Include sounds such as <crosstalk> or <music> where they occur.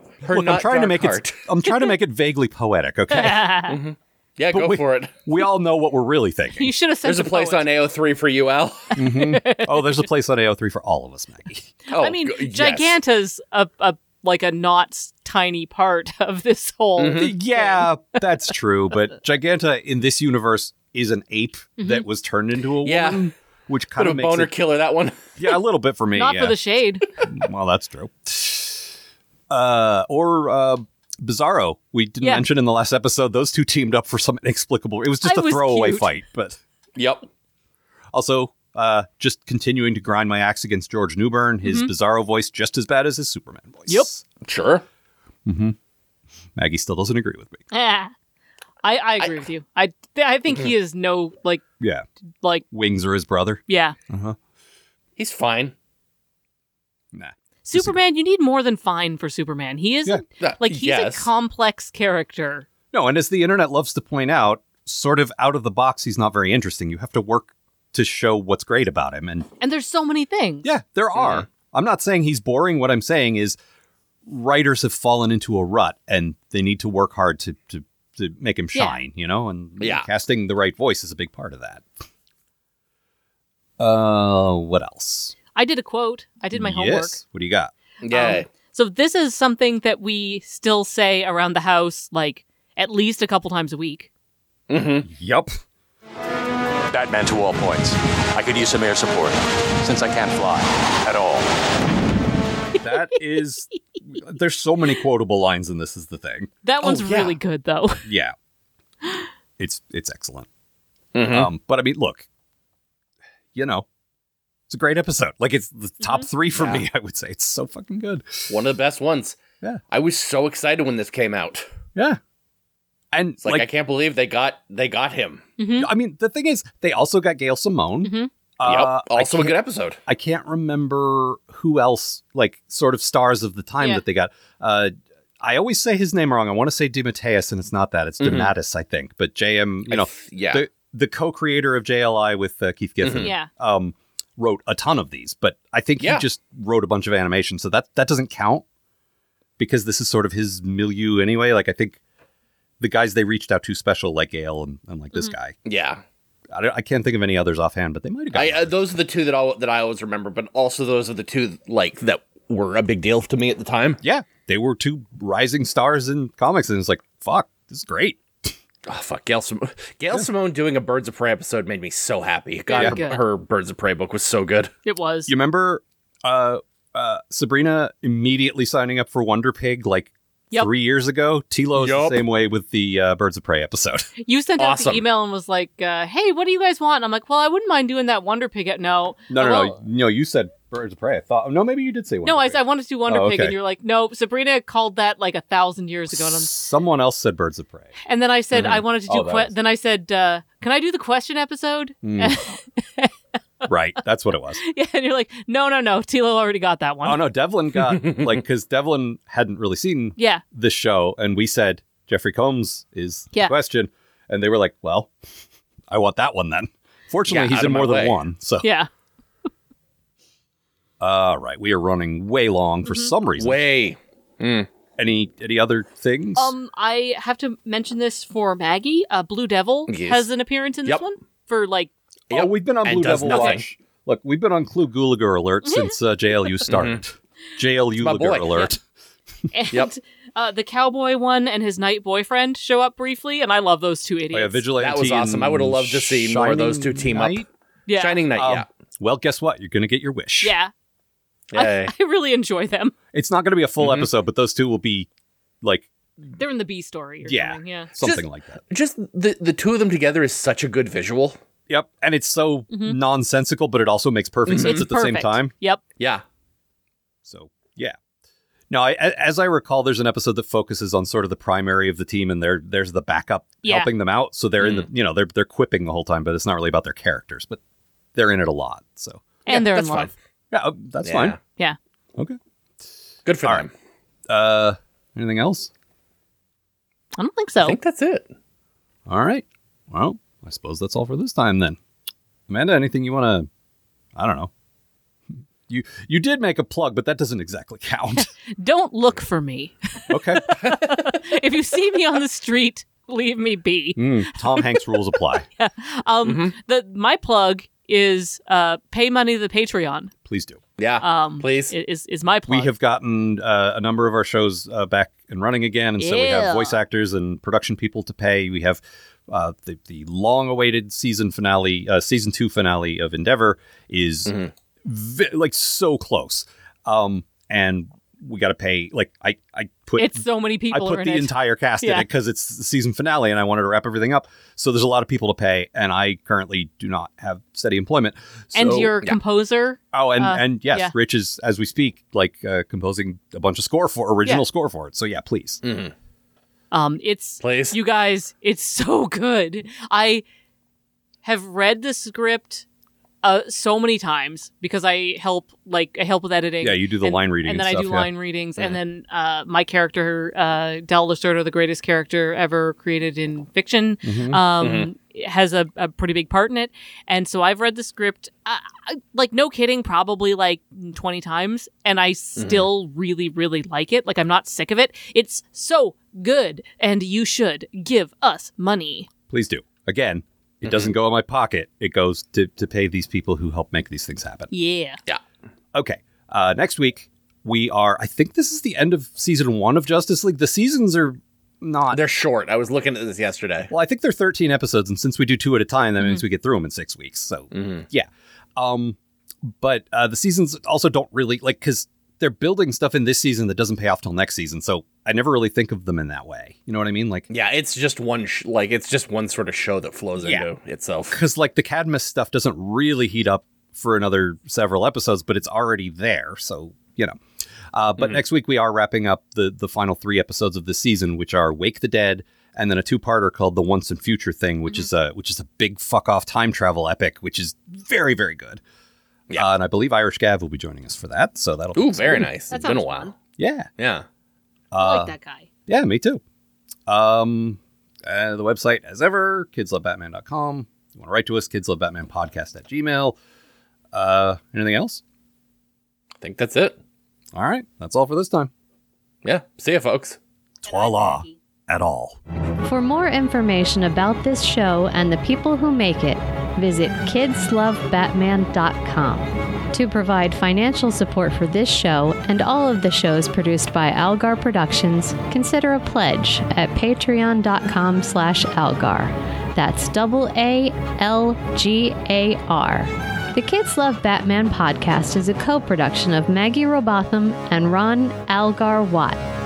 Her Look, I'm not trying to dark make heart. it <laughs> I'm trying to make it vaguely poetic, okay? <laughs> Yeah, go we- for it. we all know what we're really thinking. <laughs> you should have said There's a the place poet. on AO3 for you, Al. Oh, there's a place on AO3 for all of us, Maggie. <laughs> Oh, I mean, g- yes. Giganta's a, a like a not s- tiny part of this whole. Mm-hmm. Yeah, that's true, but Giganta in this universe is an ape that was turned into a Mm-hmm. Yeah. woman, which Bit kind of of a makes boner it, killer, that one. <laughs> <laughs> yeah, a little bit for me. Not yeah. for <laughs> the shade. <laughs> well, that's true. Uh, or uh, Bizarro, we didn't Yeah. mention in the last episode. Those two teamed up for some inexplicable. It was just I a was throwaway cute. fight, but Yep. also uh, just continuing to grind my axe against George Newbern. His Bizarro voice just as bad as his Superman voice. Mm-hmm. Yep. Sure. Maggie still doesn't agree with me. Ah. I, I agree with you. I I think he is no like Yeah, like Wings or his brother. yeah. He's fine. Nah. Superman, you need more than fine for Superman. He is Yeah. That- like he's yes. a complex character. No, and as the internet loves to point out, sort of out of the box, he's not very interesting. You have to work to show what's great about him. And And there's so many things. yeah, there are. I'm not saying he's boring. What I'm saying is writers have fallen into a rut and they need to work hard to, to, to make him Yeah. shine, you know? And Yeah. casting the right voice is a big part of that. Uh, what else? I did a quote. I did my homework. Um, Yes. What do you got? yeah. So this is something that we still say around the house, like at least a couple times a week. Yup. Batman to all points. I could use some air support, since I can't fly at all. <laughs> That is. There's so many quotable lines in this. Is the thing. That Oh, one's yeah. really good though. Yeah. It's it's excellent. Mhm. Um, but I mean, look, you know, it's a great episode. Like it's the top three for me. I would say it's so fucking good. One of the best ones. Yeah. I was so excited when this came out. Yeah. And It's like, like, I can't believe they got they got him. I, mean, the thing is, they also got Gail Simone. Mhm. Uh, yep. Also I a can't- good episode. I can't remember who else, like, sort of stars of the time Yeah. that they got. Uh, I always say his name wrong. I want to say DeMatteis, and it's not that. It's Mhm. DeMatteis, I think. But JM, you I know, f- yeah. the the co-creator of JLI with uh, Keith Giffen, Mhm. <laughs> Yeah. um, wrote a ton of these, but I think Yeah. he just wrote a bunch of animation, so that that doesn't count because this is sort of his milieu anyway. Like I think the guys they reached out to special, like Gale and, and like this guy. yeah. I, don't- I can't think of any others offhand, but they might have. Mm-hmm. I, gotten uh, those are the two that all that I always remember, but also those are the two like that were a big deal to me at the time. yeah, they were two rising stars in comics, and it's like fuck, this is great. Oh fuck, Gail, Sim- Gail Simone doing a Birds of Prey episode made me so happy. Yeah. God, Good. her, her Birds of Prey book was so good. It was. You remember uh, uh, Sabrina immediately signing up for Wonder Pig like Yep. three years ago? Tilo is Yup. the same way with the uh, Birds of Prey episode. You sent out Awesome. the email and was like, uh, "Hey, what do you guys want?" And I'm like, "Well, I wouldn't mind doing that Wonder Pig." at-" No, no, no, Well- no, no. You said Birds of Prey. I thought no, maybe you did say Wonder Oh. no, I, Pig. I wanted to do Wonder Oh, Pig, okay. and you're like, "No, Sabrina called that like a thousand years ago." <sighs> And, I'm- Someone else said Birds of Prey. and then I said, "I wanted to do." Oh, that que- was- Then I said, uh, "Can I do the question episode?" <laughs> Hmm. right, that's what it was. yeah, and you're like, "No, no, no, Tilo already got that one." Oh no, Devlin got like because Devlin hadn't really seen Yeah, this show, and we said Jeffrey Combs is Yeah. the question, and they were like, "Well, I want that one then." Fortunately, Yeah, he's out in of my more than way. one. So, <laughs> yeah. all right, we are running way long Mm-hmm. for some reason. Way. Any any other things? Um, I have to mention this for Maggie. Uh, Blue Devil Yes. has an appearance in this Yep. one for like <laughs> oh, yep, we've been on and Blue does Devil nothing. Watch. Look, we've been on Clue Gulager alert Mm-hmm. since uh, JLU started. JLU my boy. Gulager alert. and Yep. uh, the cowboy one and his night boyfriend show up briefly, and I love those two idiots. Oh, yeah, vigilante. That was awesome. I would've and loved to see more of those two Shining team up. Knight? yeah, Shining Knight, Um, Well, guess what? You're going to get your wish. yeah. <laughs> yeah. Yay. I really enjoy them. It's not going to be a full Mhm. episode, but those two will be like They're in the B story. Or Yeah. something, yeah. something Just- like that. Just the the two of them together is such a good visual. Yep. And it's so Mm-hmm. nonsensical, but it also makes perfect sense It's at the same perfect. time. Yep. Yeah. So, yeah. No, I, a- as I recall, there's an episode that focuses on sort of the primary of the team, and there there's the backup Yeah. helping them out. So they're in the you know they're they're quipping the whole time, but it's not really about their characters, but they're in it a lot. So And Yeah, they're in that's love. yeah, uh, that's Yeah. fine. Yeah. Okay. Good for All them. Uh, anything else? I don't think I so. think that's it. All right. Well, I suppose that's all for this time then. Amanda, anything you want to? I don't know. <laughs> You you did make a plug, but that doesn't exactly count. <laughs> Don't look for me. <laughs> okay. if you see me on the street, leave me be. Mm, Tom Hanks rules apply. Um, Mm-hmm. the my plug is uh, pay money to the Patreon. Please do. Yeah. Um, Please. i- is is my plug. We have gotten uh, a number of our shows uh, back and running again, and so we Yeah. have voice actors and production people to pay. We have uh, the the long awaited season finale, uh, season two finale of Endeavor is vi- like so close, um, and we got to pay. Like I I put it's so many I people are put in the it. entire cast in Yeah. it because it's the season finale and I wanted to wrap everything up. So there's a lot of people to pay, and I currently do not have steady employment. So, and your yeah. composer. oh, and uh, and yes, yeah. Rich is as we speak, like uh, composing a bunch of score for original score for it. So yeah, please. Um, it's Please. you <laughs> guys. It's so good. I have read the script uh, so many times because I help like I help with editing. Yeah, you do the and- line reading and and then I stuff, do yeah. line readings, and then uh, my character, uh, Del Lacerda, the greatest character ever created in fiction, Mm-hmm. um, has a, a pretty big part in it. And so I've read the script, uh, I- like no kidding, probably like twenty times, and I Mm-hmm. still really, really like it. Like I'm not sick of it. It's so good, and you should give us money. Please do. Again, it doesn't go in my pocket. It goes to, to pay these people who help make these things happen. Yeah. Okay. Uh, next week, we are, I think this is the end of season one of Justice League. The seasons are not. They're short. I was looking at this yesterday. Well, I think they're 13 episodes, and since we do two at a time, that means we get through them in six weeks. So, yeah. Um, but uh, the seasons also don't really like because they're building stuff in this season that doesn't pay off till next season. So I never really think of them in that way. You know what I mean? Like, Yeah, it's just one sh- like it's just one sort of show that flows into itself. <laughs> because like the Cadmus stuff doesn't really heat up for another several episodes, but it's already there. So you know. Uh, Mm-hmm. but next week we are wrapping up the the final three episodes of this season, which are Wake the Dead and then a two parter called The Once and Future Thing, which is a which is a big fuck off time travel epic, which is very very good. Yeah. Uh, and I believe Irish Gav will be joining us for that. So that'll Ooh, very nice. That it's been a sounds while. fun. yeah Yeah. I like that guy. yeah me too. Um, uh, the website as ever kidslovebatman.com. You want to write to us kidslovebatmanpodcast at gmail. Uh, anything else? I think that's it. All right. That's all for this time. Yeah. See ya, folks. Voila. At all. For more information about this show and the people who make it, visit kidslovebatman.com. To provide financial support for this show and all of the shows produced by Algar Productions, consider a pledge at patreon.com slash algar. That's double A L G A R. The Kids Love Batman podcast is a co production of Maggie Robotham and Ron Algar Watt.